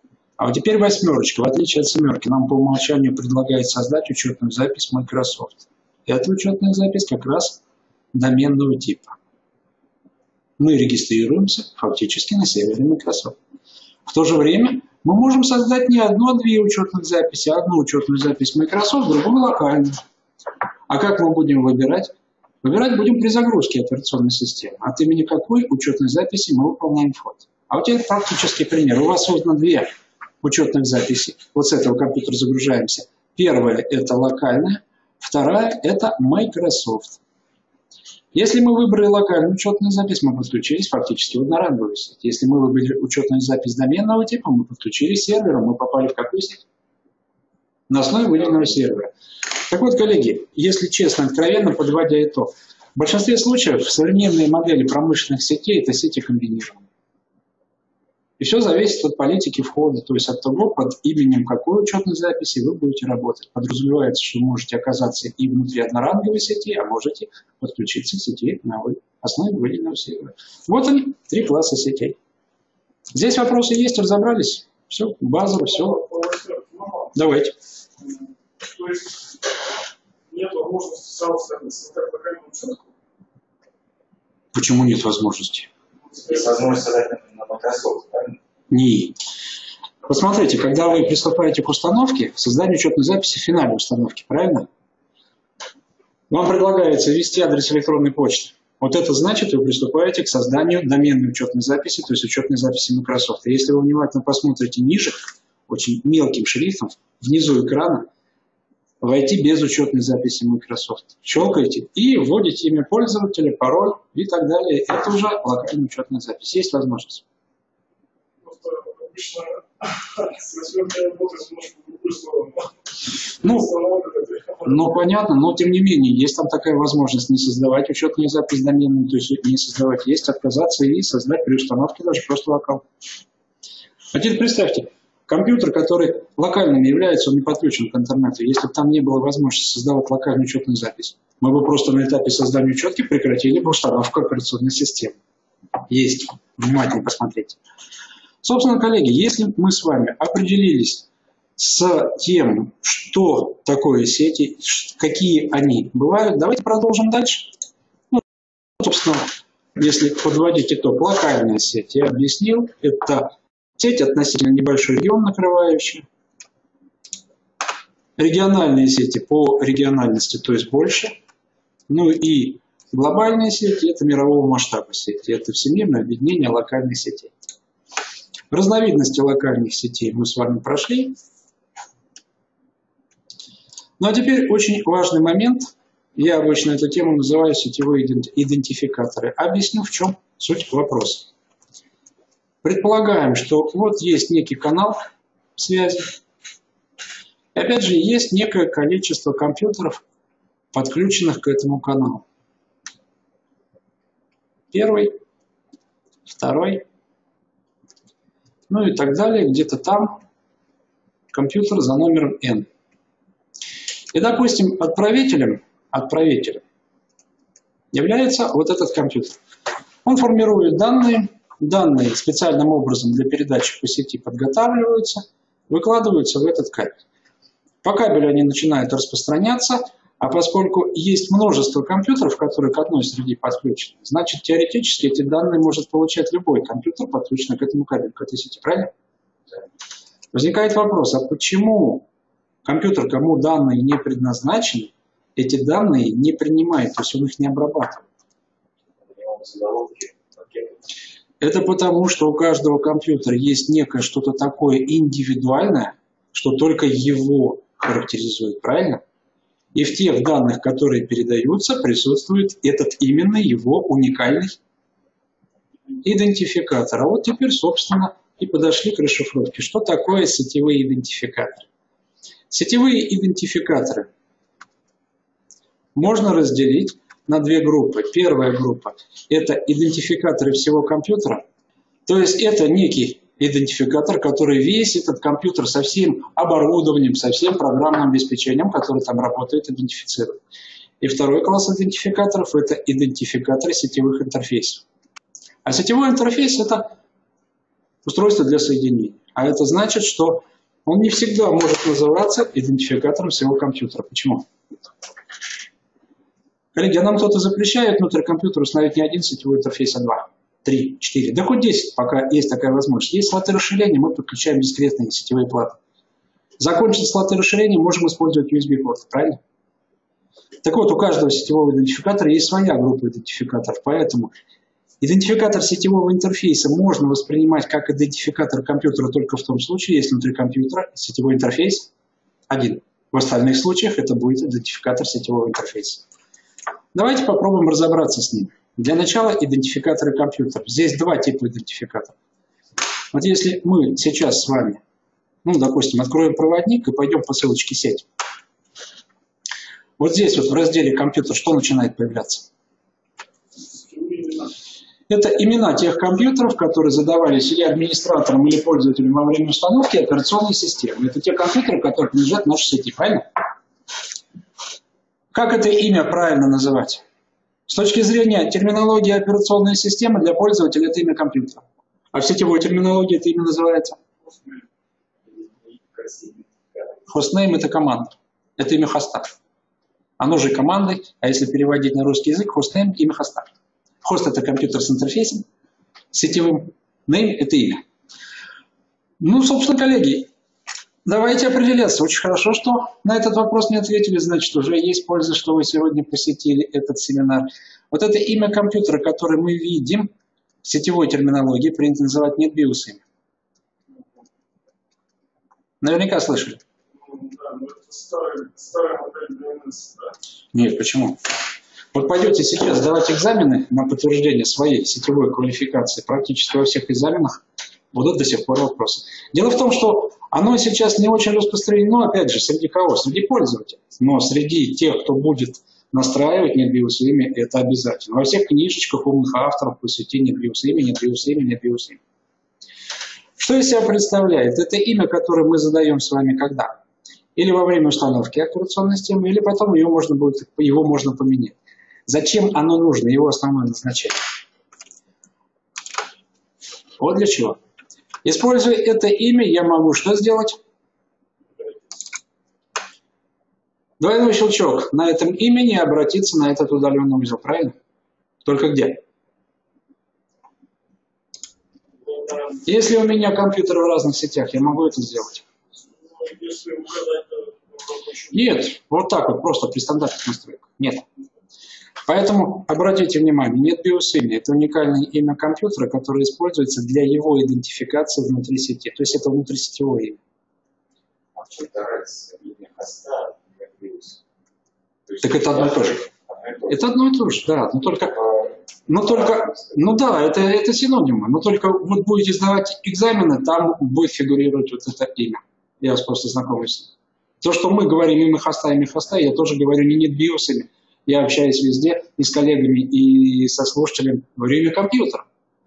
А вот теперь восьмерочка. В отличие от семерки, нам по умолчанию предлагает создать учетную запись Microsoft. Эта учетная запись как раз доменного типа. Мы регистрируемся фактически на сервере Microsoft. В то же время мы можем создать не одну, а две учетных записи. Одну учетную запись Microsoft, другую локальную. А как мы будем выбирать? Выбирать будем при загрузке операционной системы. От имени какой учетной записи мы выполняем вход. А вот теперь практический пример. У вас создано две учетных записи. Вот с этого компьютера загружаемся. Первая – это локальная, вторая – это Microsoft. Если мы выбрали локальную учетную запись, мы подключились фактически в одноранговую сеть. Если мы выбрали учетную запись доменного типа, мы подключились к серверу, мы попали в какую сеть? На основе выделенного сервера. Так вот, коллеги, если честно, откровенно подводя итог, в большинстве случаев современные модели промышленных сетей – это сети комбинированные. И все зависит от политики входа, то есть от того, под именем какой учетной записи вы будете работать. Подразумевается, что вы можете оказаться и внутри одноранговой сети, а можете подключиться к сети на основе выделенного сервера. Вот они, три класса сетей. Здесь вопросы есть, разобрались? Все, базово, все. Давайте. То есть нет возможности сразу? Почему нет возможности? Есть возможность создать, на Microsoft, правильно? Не. Посмотрите, когда вы приступаете к установке, созданию учетной записи финальной установки, правильно? Вам предлагается ввести адрес электронной почты. Вот это значит, вы приступаете к созданию доменной учетной записи, то есть учетной записи Microsoft. И если вы внимательно посмотрите ниже, очень мелким шрифтом, внизу экрана, войти без учетной записи Microsoft. Щелкаете и вводите имя пользователя, пароль и так далее. Это уже локальная учетная запись. Есть возможность. Ну, ну, понятно, но тем не менее, есть там такая возможность не создавать учетную запись доменную, то есть не создавать, есть отказаться и создать при установке даже просто локал. А теперь представьте, Компьютер, который локальным является, он не подключен к интернету. Если бы там не было возможности создавать локальную учетную запись, мы бы просто на этапе создания учетки прекратили бы установку операционной системы. Есть. Внимательно посмотрите. Собственно, коллеги, если мы с вами определились с тем, что такое сети, какие они бывают, давайте продолжим дальше. Ну, собственно, если подводить итог, локальная сеть я объяснил, это Сеть относительно небольшой регион накрывающий. Региональные сети по региональности, то есть больше. Ну и глобальные сети – это мирового масштаба сети. Это всемирное объединение локальных сетей. Разновидности локальных сетей мы с вами прошли. Ну а теперь очень важный момент. Я обычно эту тему называю сетевые идентификаторы. Объясню, в чем суть вопроса. Предполагаем, что вот есть некий канал связи. И опять же, есть некое количество компьютеров, подключенных к этому каналу. Первый, второй, ну и так далее, где-то там компьютер за номером N. И, допустим, отправителем, отправителем является вот этот компьютер. Он формирует данные, данные специальным образом для передачи по сети подготавливаются, выкладываются в этот кабель. По кабелю они начинают распространяться, а поскольку есть множество компьютеров, которые к одной среде подключены, значит, теоретически эти данные может получать любой компьютер, подключенный к этому кабелю, к этой сети, правильно? Возникает вопрос, а почему компьютер, кому данные не предназначены, эти данные не принимает, то есть он их не обрабатывает? Это потому, что у каждого компьютера есть некое что-то такое индивидуальное, что только его характеризует, правильно? И в тех данных, которые передаются, присутствует этот именно его уникальный идентификатор. А вот теперь, собственно, и подошли к расшифровке. Что такое сетевые идентификаторы? Сетевые идентификаторы можно разделить на две группы. Первая группа – это идентификаторы всего компьютера. То есть это некий идентификатор, который весь этот компьютер со всем оборудованием, со всем программным обеспечением, которое там работает, идентифицирует. И второй класс идентификаторов – это идентификаторы сетевых интерфейсов. А сетевой интерфейс – это устройство для соединения. А это значит, что он не всегда может называться идентификатором всего компьютера. Почему? Коллеги, а нам кто-то запрещает внутрь компьютера установить не один сетевой интерфейс, а два. 3, 4, да хоть 10, пока есть такая возможность. Есть слоты расширения, мы подключаем дискретные сетевые платы. Закончить слоты расширения, можем использовать USB-порт, правильно? Так вот, у каждого сетевого идентификатора есть своя группа идентификаторов, поэтому идентификатор сетевого интерфейса можно воспринимать как идентификатор компьютера только в том случае, если внутри компьютера сетевой интерфейс один. В остальных случаях это будет идентификатор сетевого интерфейса. Давайте попробуем разобраться с ним. Для начала идентификаторы компьютера. Здесь два типа идентификаторов. Вот если мы сейчас с вами, ну, допустим, откроем проводник и пойдем по ссылочке сеть. Вот здесь вот в разделе компьютер что начинает появляться? Это имена тех компьютеров, которые задавались или администратором, или пользователем во время установки операционной системы. Это те компьютеры, которые принадлежат нашей сети, правильно? Как это имя правильно называть? С точки зрения терминологии операционной системы для пользователя это имя компьютера. А в сетевой терминологии это имя называется? Хостнейм это команда. Это имя хоста. Оно же командой, а если переводить на русский язык, хостнейм – имя хоста. Хост – это компьютер с интерфейсом сетевым. Name – это имя. Ну, собственно, коллеги, Давайте определяться. Очень хорошо, что на этот вопрос не ответили. Значит, уже есть польза, что вы сегодня посетили этот семинар. Вот это имя компьютера, которое мы видим в сетевой терминологии, принято называть биосами. Наверняка слышали. Нет, почему? Вот пойдете сейчас сдавать экзамены на подтверждение своей сетевой квалификации практически во всех экзаменах, будут до сих пор вопросы. Дело в том, что оно сейчас не очень распространено, опять же, среди кого? Среди пользователей. Но среди тех, кто будет настраивать NetBIOS имя, это обязательно. Во всех книжечках умных авторов по сети NetBIOS имя, NetBIOS имя, NetBIOS имя. Что из себя представляет? Это имя, которое мы задаем с вами когда? Или во время установки операционной системы, или потом его можно, будет, его можно поменять. Зачем оно нужно, его основное назначение? Вот для чего. Используя это имя, я могу что сделать? Двойной щелчок на этом имени обратиться на этот удаленный узел, правильно? Только где? Если у меня компьютер в разных сетях, я могу это сделать? Нет, вот так вот, просто при стандартных настройках. Нет. Поэтому обратите внимание, нет биосимии. Это уникальное имя компьютера, которое используется для его идентификации внутри сети. То есть это внутрисетевое имя. А в чем имя хоста и биос? Так это одно и то же. Это одно и то же, да. Но только, но только, ну да, это, это синонимы. Но только вот будете сдавать экзамены, там будет фигурировать вот это имя. Я вас просто знакомлюсь. То, что мы говорим имя хоста, имя хоста, я тоже говорю не нет биосами. Я общаюсь везде и с коллегами, и со слушателем во время компьютера.